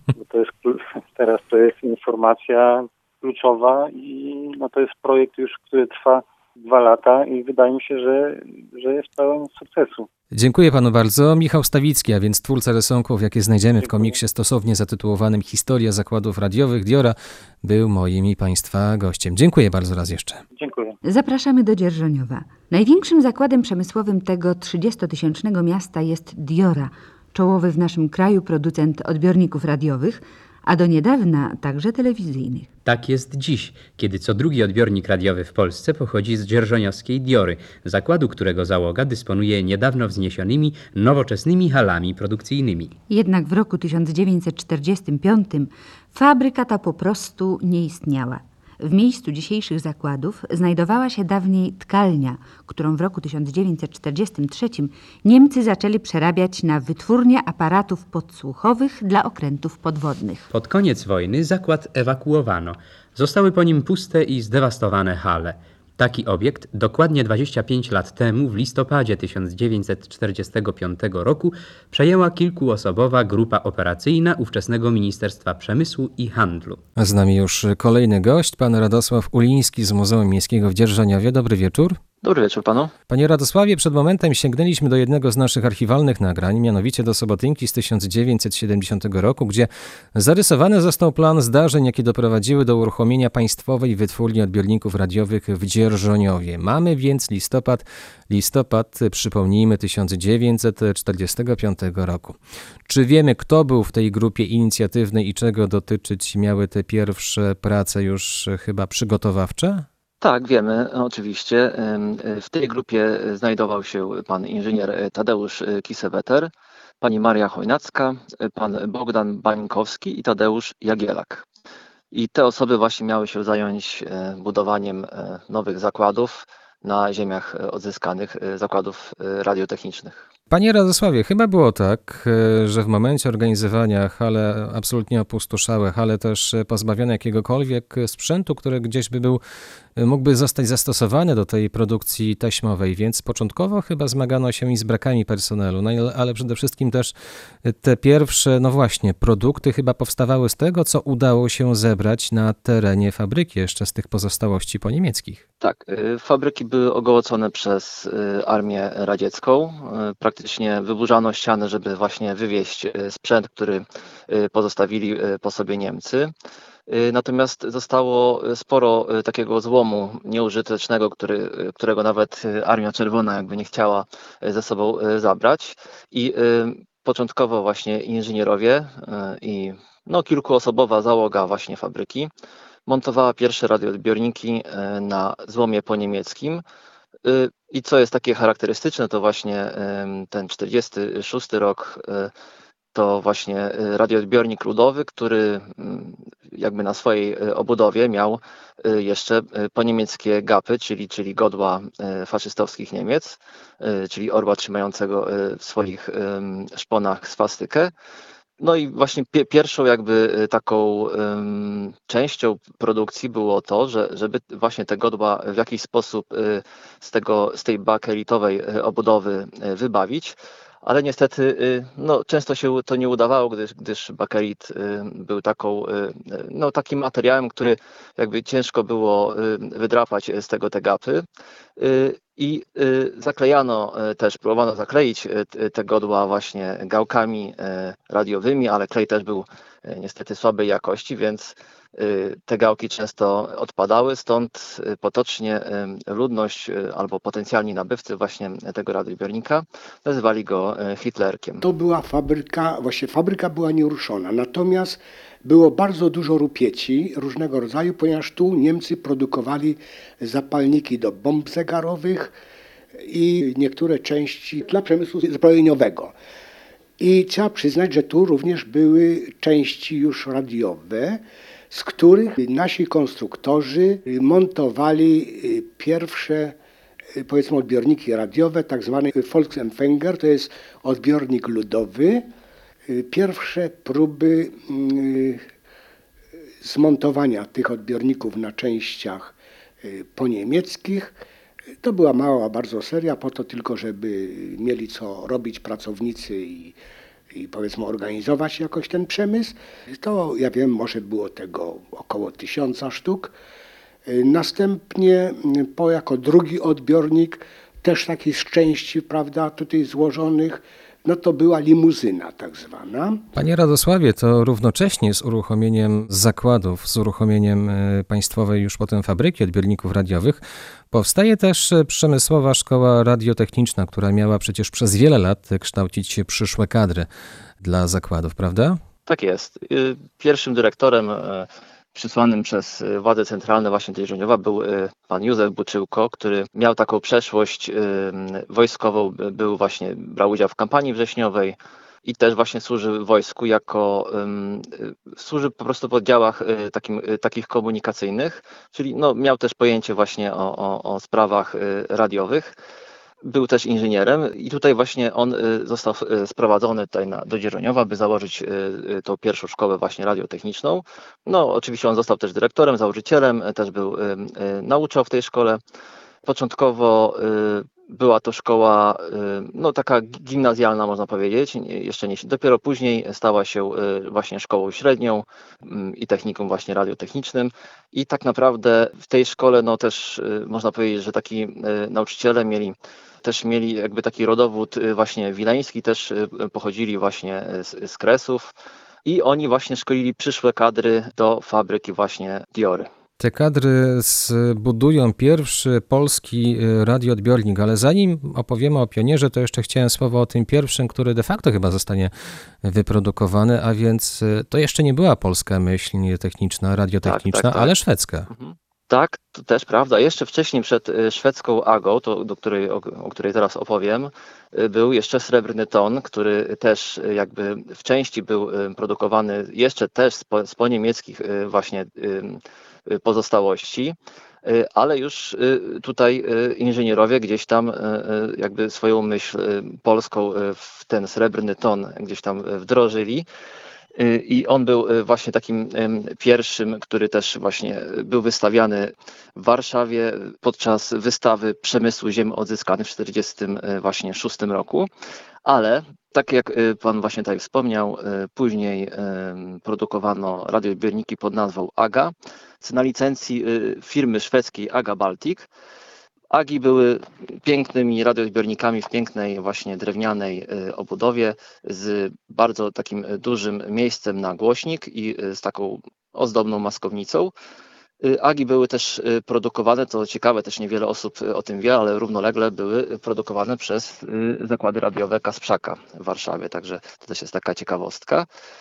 Bo to jest, teraz to jest informacja kluczowa i no to jest projekt już, który trwa dwa lata i wydaje mi się, że, że jest pełen sukcesu. Dziękuję panu bardzo. Michał Stawicki, a więc twórca rysunków, jakie znajdziemy w Dziękuję. komiksie stosownie zatytułowanym Historia zakładów radiowych Diora, był moim i państwa gościem. Dziękuję bardzo raz jeszcze. Dziękuję. Zapraszamy do Dzierżoniowa. Największym zakładem przemysłowym tego 30-tysięcznego miasta jest Diora, czołowy w naszym kraju producent odbiorników radiowych, a do niedawna także telewizyjnych. Tak jest dziś, kiedy co drugi odbiornik radiowy w Polsce pochodzi z dzierżoniowskiej Diory, zakładu którego załoga dysponuje niedawno wzniesionymi, nowoczesnymi halami produkcyjnymi. Jednak w roku 1945 fabryka ta po prostu nie istniała. W miejscu dzisiejszych zakładów znajdowała się dawniej tkalnia, którą w roku 1943 Niemcy zaczęli przerabiać na wytwórnię aparatów podsłuchowych dla okrętów podwodnych. Pod koniec wojny zakład ewakuowano. Zostały po nim puste i zdewastowane hale. Taki obiekt dokładnie 25 lat temu, w listopadzie 1945 roku, przejęła kilkuosobowa grupa operacyjna ówczesnego Ministerstwa Przemysłu i Handlu. A z nami już kolejny gość, pan Radosław Uliński z Muzeum Miejskiego w Dzierżoniowie. Dobry wieczór. Dobry wieczór panu. Panie Radosławie, przed momentem sięgnęliśmy do jednego z naszych archiwalnych nagrań, mianowicie do Sobotynki z 1970 roku, gdzie zarysowany został plan zdarzeń, jakie doprowadziły do uruchomienia państwowej wytwórni odbiorników radiowych w Dzierżoniowie. Mamy więc listopad, listopad, przypomnijmy, 1945 roku. Czy wiemy, kto był w tej grupie inicjatywnej i czego dotyczyć miały te pierwsze prace już chyba przygotowawcze? Tak, wiemy, oczywiście. Ym, W tej grupie znajdował się pan inżynier Tadeusz Kiseweter, pani Maria Chojnacka, pan Bogdan Bańkowski i Tadeusz Jagielak. I te osoby właśnie miały się zająć e, budowaniem e, nowych zakładów na ziemiach e, odzyskanych, e, zakładów e, radiotechnicznych. Panie Radosławie, chyba było tak, e, że w momencie organizowania hale absolutnie opustoszałe, hale też e, pozbawione jakiegokolwiek sprzętu, który gdzieś by był, e, mógłby zostać zastosowany do tej produkcji taśmowej, więc początkowo chyba zmagano się i z brakami personelu, no ale- przede wszystkim też e, te pierwsze, no właśnie, produkty chyba powstawały z tego, co udało się zebrać na terenie fabryki, jeszcze z tych pozostałości poniemieckich. Tak, y, fabryki były ogołocone przez armię radziecką. Y, Praktycznie wyburzano ściany, żeby właśnie wywieźć y, sprzęt, który y, pozostawili y, po sobie Niemcy. Natomiast zostało sporo takiego złomu nieużytecznego, który, którego nawet Armia Czerwona jakby nie chciała ze sobą zabrać. I początkowo właśnie inżynierowie i no, kilkuosobowa załoga właśnie fabryki montowała pierwsze radioodbiorniki na złomie poniemieckim. Y, I co jest takie charakterystyczne, to właśnie y, ten 46 rok y, to właśnie y, radioodbiornik ludowy, który jakby na swojej y, obudowie miał y, jeszcze y, poniemieckie gapy, czyli, czyli godła y, faszystowskich Niemiec, y, czyli orła trzymającego y, w swoich szponach swastykę. No i właśnie pie, pierwszą jakby y, taką częścią produkcji było to, że, żeby właśnie te godła w jakiś sposób y, z, tego, z tej bakelitowej y, obudowy wybawić, ale niestety y, no, często się to nie udawało, gdyż, gdyż bakelit y, był taką, y, no, takim materiałem, który jakby ciężko było wydrapać z tego te gapy. I zaklejano też, próbowano zakleić te godła właśnie gałkami radiowymi, ale klej też był niestety słabej jakości, więc te gałki często odpadały, stąd y, potocznie y, ludność y, albo potencjalni nabywcy właśnie tego radioodbiornika nazywali go y, Hitlerkiem. To była fabryka, właśnie fabryka była nieruszona, natomiast było bardzo dużo rupieci różnego rodzaju, ponieważ tu Niemcy produkowali zapalniki do bomb zegarowych i niektóre części dla przemysłu zbrojeniowego. I trzeba przyznać, że tu również były części już radiowe, z których nasi konstruktorzy montowali y, pierwsze y, powiedzmy odbiorniki radiowe, tak zwany Volksempfänger, to jest odbiornik ludowy. Y, Pierwsze próby zmontowania tych odbiorników na częściach y, poniemieckich. To była mała bardzo seria, po to tylko, żeby mieli co robić pracownicy i, i powiedzmy organizować jakoś ten przemysł. To ja wiem, może było tego około tysiąca sztuk. Następnie y, po jako drugi odbiornik, też taki z części, prawda, tutaj złożonych, no to była limuzyna tak zwana. Panie Radosławie, to równocześnie z uruchomieniem zakładów, z uruchomieniem e, państwowej już potem fabryki odbiorników radiowych, powstaje też e, przemysłowa szkoła radiotechniczna, która miała przecież przez wiele lat kształcić przyszłe kadry dla zakładów, prawda? Tak jest. Y, Pierwszym dyrektorem e, przysłanym przez y, władze centralne właśnie tej Żoniowa był y, pan Józef Buczyłko, który miał taką przeszłość y, wojskową, by- był właśnie, brał udział w kampanii wrześniowej i też właśnie służy wojsku jako, służy po prostu w oddziałach takim, takich komunikacyjnych, czyli no, miał też pojęcie właśnie o, o, o sprawach radiowych. Był też inżynierem i tutaj właśnie on y, został y, sprowadzony tutaj na, do Dzierżoniowa, by założyć y, tą pierwszą szkołę właśnie radiotechniczną. No oczywiście on został też dyrektorem, założycielem, też był, nauczał w tej szkole. Początkowo była to szkoła y, no taka gimnazjalna można powiedzieć, jeszcze nie, dopiero później stała się y, właśnie szkołą średnią mm, i technikum właśnie radiotechnicznym i tak naprawdę w tej szkole no też y, można powiedzieć, że taki nauczyciele mieli też mieli jakby taki rodowód właśnie wileński, też pochodzili właśnie z, z Kresów i oni właśnie szkolili przyszłe kadry do fabryki właśnie Diory. Te kadry zbudują pierwszy polski y, radioodbiornik, ale zanim opowiemy o pionierze, to jeszcze chciałem słowo o tym pierwszym, który de facto chyba zostanie wyprodukowany, a więc y, to jeszcze nie była polska myśl techniczna, radiotechniczna, tak, tak. ale szwedzka. Tak, to też prawda. Jeszcze wcześniej przed y, szwedzką Agą, to, do której, o, o której teraz opowiem, był jeszcze srebrny ton, który też jakby w części był produkowany jeszcze też z po, z po niemieckich właśnie pozostałości. Y, Ale już y, tutaj y, inżynierowie gdzieś tam y, y, jakby swoją myśl y, polską y, w ten srebrny ton gdzieś tam y, wdrożyli. Y, I on był y, właśnie takim pierwszym, który też właśnie był wystawiany w Warszawie podczas wystawy Przemysłu Ziem Odzyskanych w 1946 roku. Ale tak jak y, Pan właśnie tutaj wspomniał, y, później em, produkowano radioodbiorniki pod nazwą AGA na licencji y, firmy szwedzkiej AGA Baltic. Agi były pięknymi radioodbiornikami w pięknej właśnie drewnianej y, obudowie z bardzo takim y, dużym miejscem na głośnik i y, z taką ozdobną maskownicą. Y, Agi były też y, produkowane, to ciekawe, też niewiele osób y, o tym wie, ale równolegle były produkowane przez zakłady radiowe Kasprzaka w Warszawie, także to też jest taka ciekawostka.